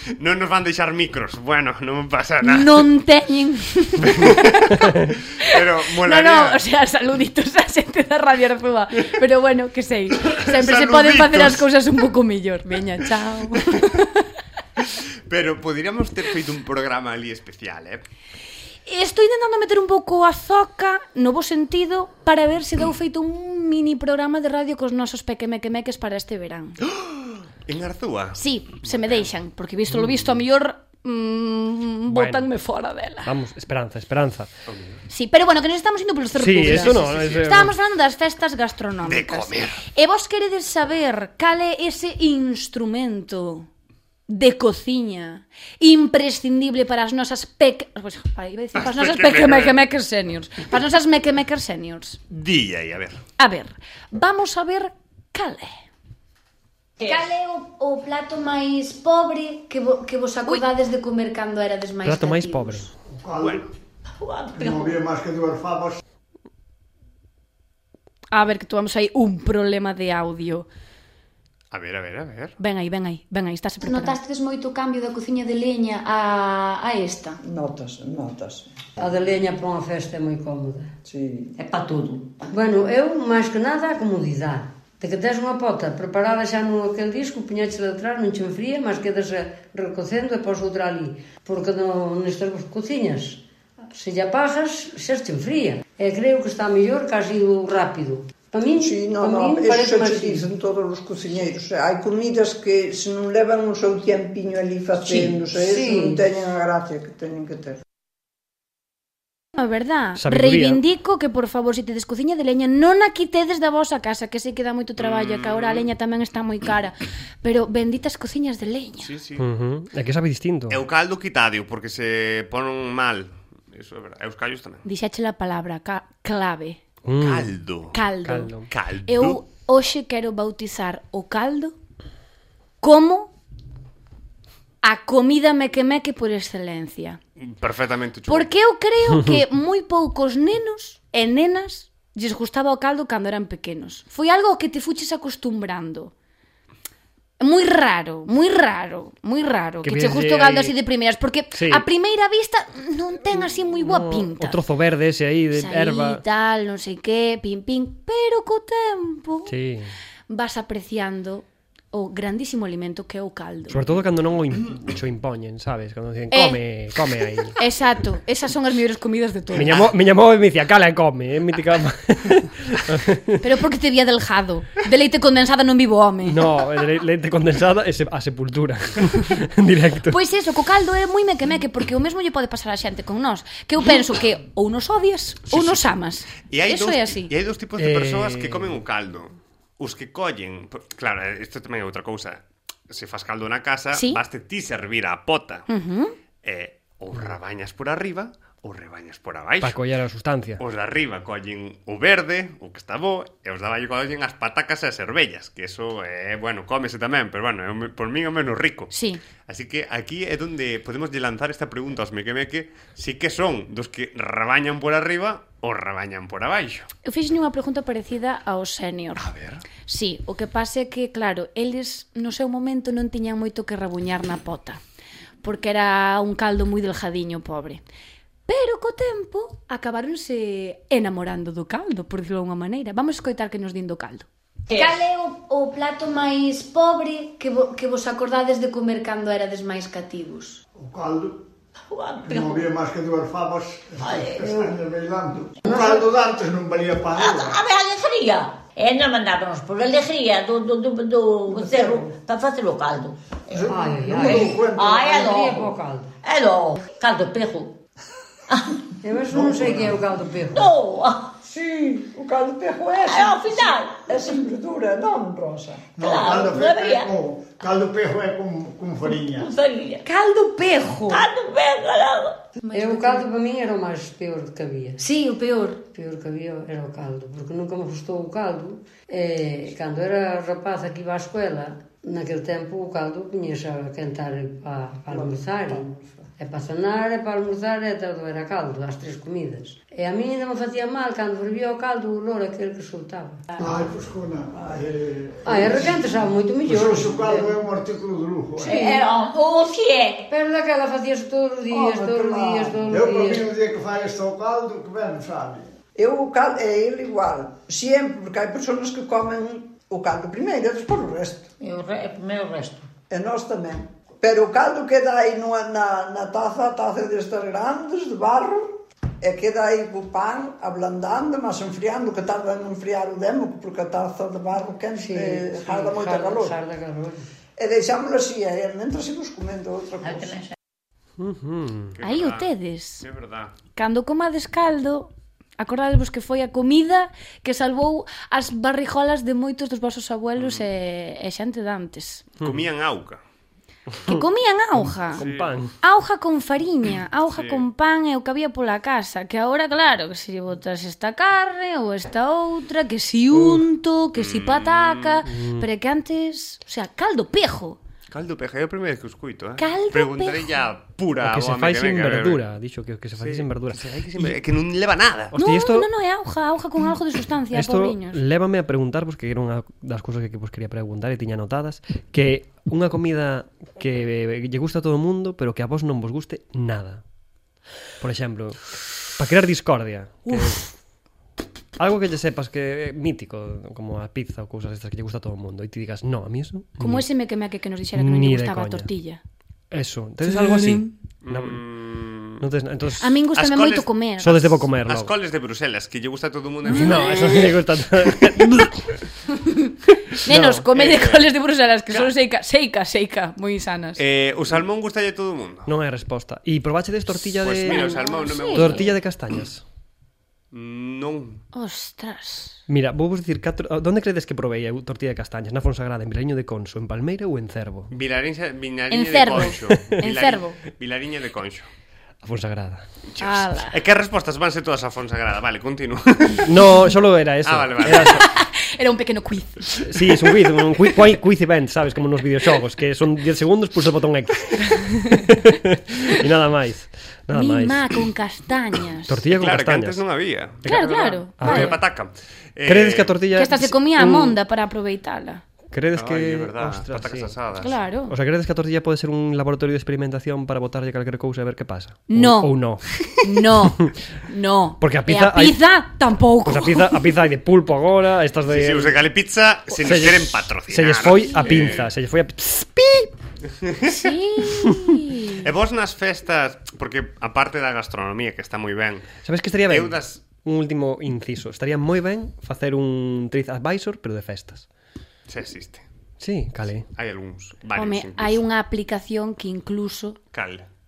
Non nos van deixar micros. Bueno, non pasa nada. Non teñen. Pero No, molaría. no, o sea, saluditos a xente da Radio Arzúa. Pero bueno, que sei. Sempre se poden Saluditos. facer as cousas un pouco mellor. Veña, chao. Pero poderíamos ter feito un programa ali especial, eh? Estou intentando meter un pouco a zoca no bo sentido para ver se dou feito un mini programa de radio cos nosos pequemequemeques para este verán. En Arzúa. Sí, se me deixan, porque visto lo visto a mellor mmm, Bueno. botanme fora dela. Vamos, esperanza, esperanza. Sí, pero bueno, que nos estamos indo polos cerros Sí, públicos. eso no. eso- Estábamos falando das festas gastronómicas. De comer. E vos queredes saber cal é ese instrumento de cociña imprescindible para as nosas pec... Pues, para, iba a decir, para as nosas pequemequemeques seniors. Para as nosas mequemeques seniors. Di aí, a ver. A ver, vamos a ver cal é. Cal é o, o plato máis pobre que, vo, que vos acordades de comer cando érades máis Plato máis cativos? Bueno, pobre. Tá No había más que dos fabas. A ver, que tuvamos aí un problema de audio. a ver, a ver, a ver. Ven aí, ven aí, ven aí, estás preparado. Notastes moito o cambio da cociña de leña a, a esta? Notas, notas. A de leña para unha festa é moi cómoda. Sí. É para tudo. Bueno, eu, máis que nada, a comodidade. De que tes unha pota preparada xa no aquel disco, puñáchela atrás, non che enfría, mas quedas eh, recocendo e pos outra ali. Porque no, nestas cociñas, se lle apagas, xa te enfría. E creo que está mellor casi o rápido. Para min, Sí, no, pa min no, parece eso xa máis te dicen todos os cociñeiros. Hai comidas que se non levan o seu tiempiño ali facéndose, Sí, sí, sí. sí. non teñen a gracia que teñen que ter. A verdad, Ah, Sabiduría. reivindico que por favor, se tedes cociña de leña, non a quitedes da vosa casa, que sei que dá moito traballo, e que agora a leña tamén está moi cara. Pero benditas cociñas de leña. Sí, sí. Ujú, É que sabe distinto. E o caldo quitadio, porque se ponen mal. Eso é verdade. E os callos tamén. Dixache a palabra ca clave, Caldo. caldo. Caldo. Caldo. Eu hoxe quero bautizar o caldo como a comida mequemeque por excelencia. Perfectamente chulo. Porque eu creo que moi poucos nenos e nenas lles gustaba o caldo cando eran pequenos. Foi algo ao que te fuches acostumbrando. Moi raro, moi raro, moi raro que, que Que che ves guste o aí- caldo así de primeiras, porque sí. Sí. a primeira vista non ten así moi boa No, pinta. O trozo verde ese aí de Saí, erva. tal, non sei que, pim pim, pero co tempo Sí. vas apreciando o grandísimo alimento que é o caldo. Sobre todo cando non o im- xo impoñen, sabes? Cando dicen, Eh. come, come aí. Exacto, esas son as mellores comidas de todo. Miña, mo, miña move me dicía, cala e come, é mítica... Pero porque te vi adelgado. De leite condensada non vivo home. no, le- leite condensada e se, a sepultura. en directo. Pois eso, co caldo é moi mequemeque Porque o mesmo lle pode pasar a xente con nós Que eu penso que ou nos odias ou nos amas E hai Eso dous, é así E hai dous tipos de Eh, persoas que comen o caldo. Os que collen, por- claro, isto tamén é outra cousa. Se fas caldo na casa, Sí. baste ti servir a pota. Uh -huh. E ou rabañas por arriba ou rebañas por abaixo. Para coller a sustancia. Os de arriba collen o verde, o que está bo, e os de abaixo collen as patacas e as cervellas, que eso, é, bueno, cómese tamén, pero bueno, é o me- por min é o menos rico. Sí. Así que aquí é donde podemos lle lanzar esta pregunta aos mequemeque, si que son dos que rabañan por arriba ou rabañan por abaixo. Eu fixen unha pregunta parecida ao senior A ver Sí, o que pase é que, claro, eles no seu momento non tiñan moito que rabuñar na pota Porque era un caldo moi delgadiño pobre Pero co tempo acabaronse enamorando do caldo, por dicirlo de unha maneira Vamos escoitar que nos din do caldo Cal é o, o plato máis pobre que, vo, que vos acordades de comer cando érades máis cativos? O caldo. No había más que dos fabas. é Están bailando. O caldo de antes non valía para A nada. ver, a alegría. E non mandábamos por alegría é do, do, do, do cerro para facer o caldo. É? Ai, Non me ai, dou cuenta. Ai, é alegría logo. para o caldo. É logo. Caldo pejo. Eu eso non sei que é o caldo pejo. No, Sí, o caldo pejo é, é ao final. é sin verdura, non, Rosa. No, Claro, Ah, caldo non pejo é había. con, caldo pejo é con, con farinha. Non sabía. Caldo pejo. Caldo pejo, logo. E o caldo para min era o máis peor que había. Sí, o peor. peor que había era o caldo, porque nunca me gustou o caldo. E cando era rapaz aquí iba á escola, naquel tempo o caldo viñese a cantar para pa almorzar. e- É para cenar, é para almorzar, é todo era caldo, as tres comidas. E a mí ainda me facía mal cando fervía o caldo o olor aquel que soltaba. Ai, pois cona. eh, Ah, e repente sabe moito Pois mellor. o xocado é un artículo de lujo. eh. É, ó, o que é? Pero daquela facías todos os días, todos os días, todos Eu, para os mí, días. o um dia que faz este ao caldo, que ben, sabe? Eu o caldo é ele igual, sempre, porque hai persoas que comen o caldo primeiro e despois o resto. Eu, re- é primeiro o resto. E nós tamén. Pero o caldo queda aí numa, na, na taza, taza destas grandes, de barro, e queda aí co pan ablandando, mas enfriando, que tarda en enfriar o demo, porque a taza de barro quente sí, Eh, sí, jarda moito calor. Jarda calor. E deixámoslo así, e mentre seguimos comendo outra Eu cousa. também sei. Aí o tedes. É verdade. Cando comades caldo, acordadevos que foi a comida que salvou as barrijolas de moitos dos vosos abuelos e, e xente dantes. Hmm. Comían auca. Que comían auja. Con pan. Auja con fariña, auja Sí. con pan e o que había pola casa, que agora claro, que se lle botas esta carne ou esta outra, que si unto, que Mm. si pataca, pero é que antes, o sea, caldo pejo. Caldo peja, é o primeiro que o escuito, eh? Caldo Preguntarei pejo. ya pura O que se ao home fai que sin venga, a ver. verdura, dixo que o que se fai sin verdura. Será que, se me- que non leva nada. Hostia, non, isto- non, non, é auja, auja con algo de sustancia, Esto pobriños. lévame a preguntar, porque era unha das cousas que vos quería preguntar e tiña anotadas, que unha comida que lle gusta a todo o mundo, pero que a vos non vos guste nada. Por exemplo, para crear discordia. Que, algo que lle sepas que é mítico, como a pizza ou cousas estas que lle gusta a todo o mundo, e ti digas, no, a mí eso... Como ni- ese mequemeque que nos dixera que non Mm. Ni lle de gustaba a coña. tortilla. Eso, tedes algo así? Na... Non tedes, na- entonces, A min gustame As coles- moito comer. só desde bo comer As logo. coles de Bruselas, que lle gusta a todo o mundo. No, eso me gusta todo. Nenos, No, eh, come de coles de Bruselas, que solo seica, seica, seica, moi sanas. eh, o salmón gusta a todo o mundo. non é a resposta. E probachedes tortilla Pois de... mira, o salmón non me Sí. gusta. Mm, Tortilla de castañas. Non. Ostras. Mira, vou vos dicir catro... Onde credes que provei eu tortilla de castañas? Na Fonsagrada, en Vilareño de Conso, en Palmeira ou en Cervo? Vilariña, En vilariña de cervo. conxo. En Vilari- cervo. Vilariña de conxo. A Fonsagrada. Ala. E que as respostas vanse todas a Fonsagrada. Vale, continúa. No, solo era eso. Ah, vale, vale. Era eso. Era un pequeno quiz. Sí, es un quiz, un quiz, quiz, quiz event, sabes, como nos videoxogos, que son 10 segundos, pulsa o botón X. e nada máis. Nada Mi máis. má con castañas. Tortilla con claro, que castañas. Ah. antes non había. Claro, claro. Non había Vale. pataca. Eh, Credes que a tortilla... Que hasta se comía a un- monda para aproveitala. Credes que... Ai, é verdad, Ostras, patacas sí. asadas. Claro. O sea, credes que a tortilla pode ser un laboratorio de experimentación para botarlle calquer cousa e ver que pasa? No. Ou, ou no. No, no. Porque a E pizza a hai- pizza tampouco. Pois Pues a pizza, a pizza hai de pulpo agora, estas de... Si se usa cale pizza, se nos lles- queren patrocinar. Eh, Eh, Se lles foi a pinza, se lles foi a... Sí. E vos nas festas, porque aparte da gastronomía, que está moi ben, Sabes que estaría ben? Eu das- Un último inciso. Estaría moi ben facer un trip advisor, pero de festas. se existe. Sí, cale. Hai algúns, varios Home, incluso. hai unha aplicación que incluso... Cal.